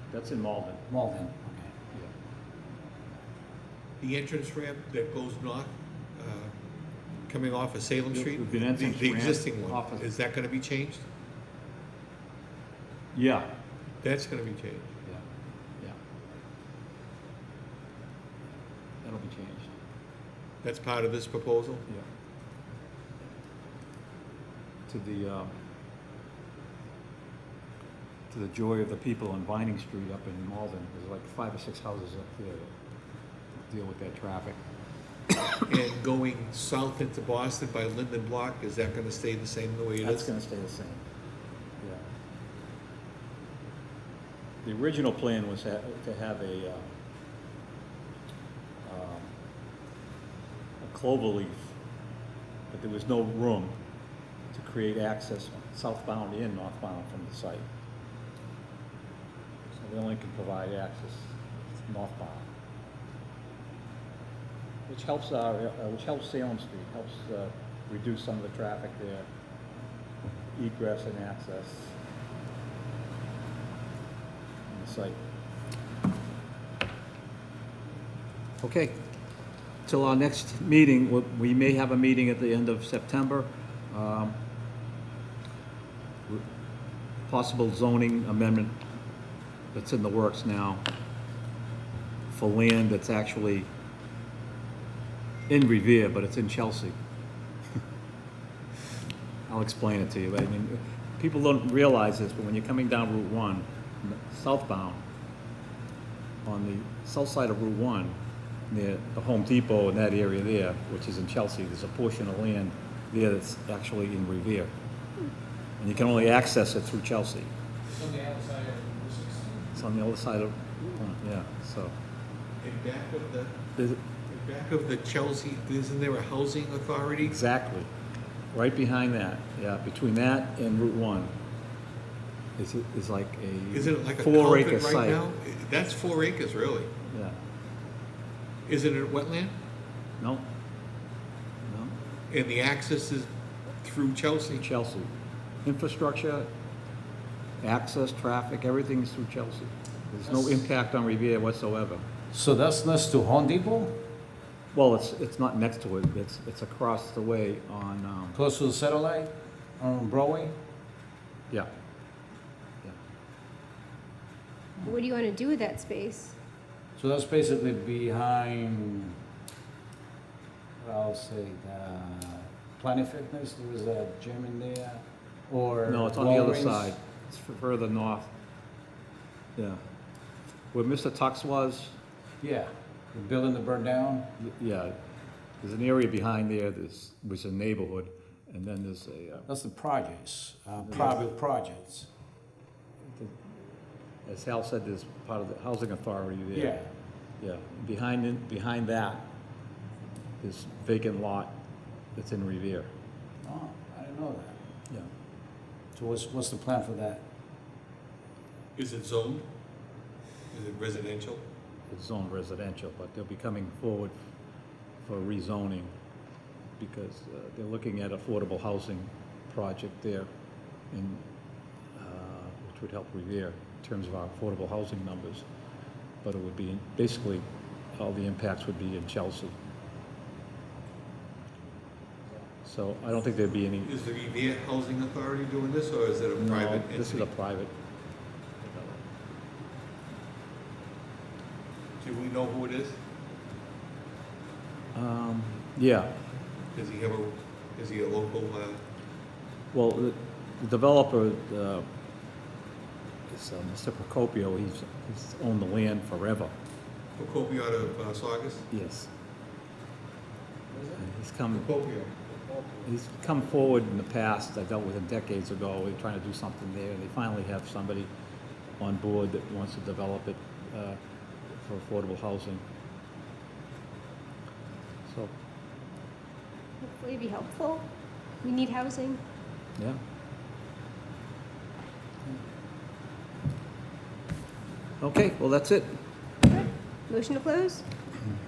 That's in Malden. Malden, okay. The entrance ramp that goes north, uh, coming off of Salem There Street? would be an the- entrance The ramp existing one, off of- is that gonna be changed? Yeah, That's gonna be changed. yeah, yeah. That'll be changed, That's part of this proposal? yeah. To the, um, to the joy of the people on Vining Street up in Malden, there's like five or six houses up there that deal with that traffic. And going south into Boston by Linden Block, is that gonna stay the same the way it That's is? gonna stay the same. Yeah. The original plan was ha- to have a, uh, um, a clover leaf, but there was no room to create access southbound and northbound from the site. So they only can provide access northbound. Which helps our, uh, which helps Salem Street, helps, uh, reduce some of the traffic there, egress and access. on the site. Okay, till our next meeting, w- we may have a meeting at the end of September. um, w- Possible zoning amendment that's in the works now for land that's actually in Revere, but it's in Chelsea. I'll explain it to you, but I mean, people don't realize this, but when you're coming down Route One, n- southbound, on the south side of Route One, near the Home Depot in that area there, which is in Chelsea, there's a portion of land there that's actually in Revere. And you can only access it through Chelsea. So the other side of Route Sixteen? It's on the other side of, yeah, so, In back of the, there's- in back of the Chelsea, isn't there a housing authority? Exactly. Right behind that, yeah, between that and Route One is, is like a. Isn't it like a four acre culvert right site. now? That's four acres, really. Yeah, Isn't it wetland? no, no, And the access is through Chelsea? Chelsea. Infrastructure, access, traffic, everything is through Chelsea. There's no That's- impact on Revere whatsoever. So that's next to Home Depot, Well, it's, it's not next to it, it's, it's across the way on, um, close to the satellite on Broadway? yeah. Yeah. What do you want to do with that space? So that's basically behind, what I'll say, the Planet Fitness, there is a gym in there, or. No, it's on the other Walgreens. side. It's f- further north. Yeah. Where Mr. Tux was, Yeah, the building that burned down. y- yeah, there's an area behind there that's, was a neighborhood, and then there's a, uh, That's the projects, uh, private projects. uh, as Hal said, there's part of the housing authority there. Yeah. Behind, it- behind that, this vacant lot that's in Revere. Oh, I didn't know that. Yeah. So what's, what's the plan for that? Is it zoned? Is it residential? It's zoned residential, but they'll be coming forward for rezoning because uh, they're looking at affordable housing project there in, uh, which would help Revere in terms of our affordable housing numbers. But it would be, in- basically, all the impacts would be in Chelsea. So I don't think there'd be any, Is the Revere Housing Authority doing this, or is it a private no, entity? this is a private. Do we know who it is? Um, Yeah, Does he have a, is he a local, uh, Well, the the developer, uh, is uh, Mr. Procopio, he's, he's owned the land forever. Procopio out of uh, Saugus? Yes. And He's come, Procopio. he's come forward in the past, I dealt with him decades ago, we were trying to do something there, and they finally have somebody on board that wants to develop it uh, for affordable housing. So, Hopefully it'd be helpful. We need housing. yeah. Okay, well, that's it. Good. Motion to close?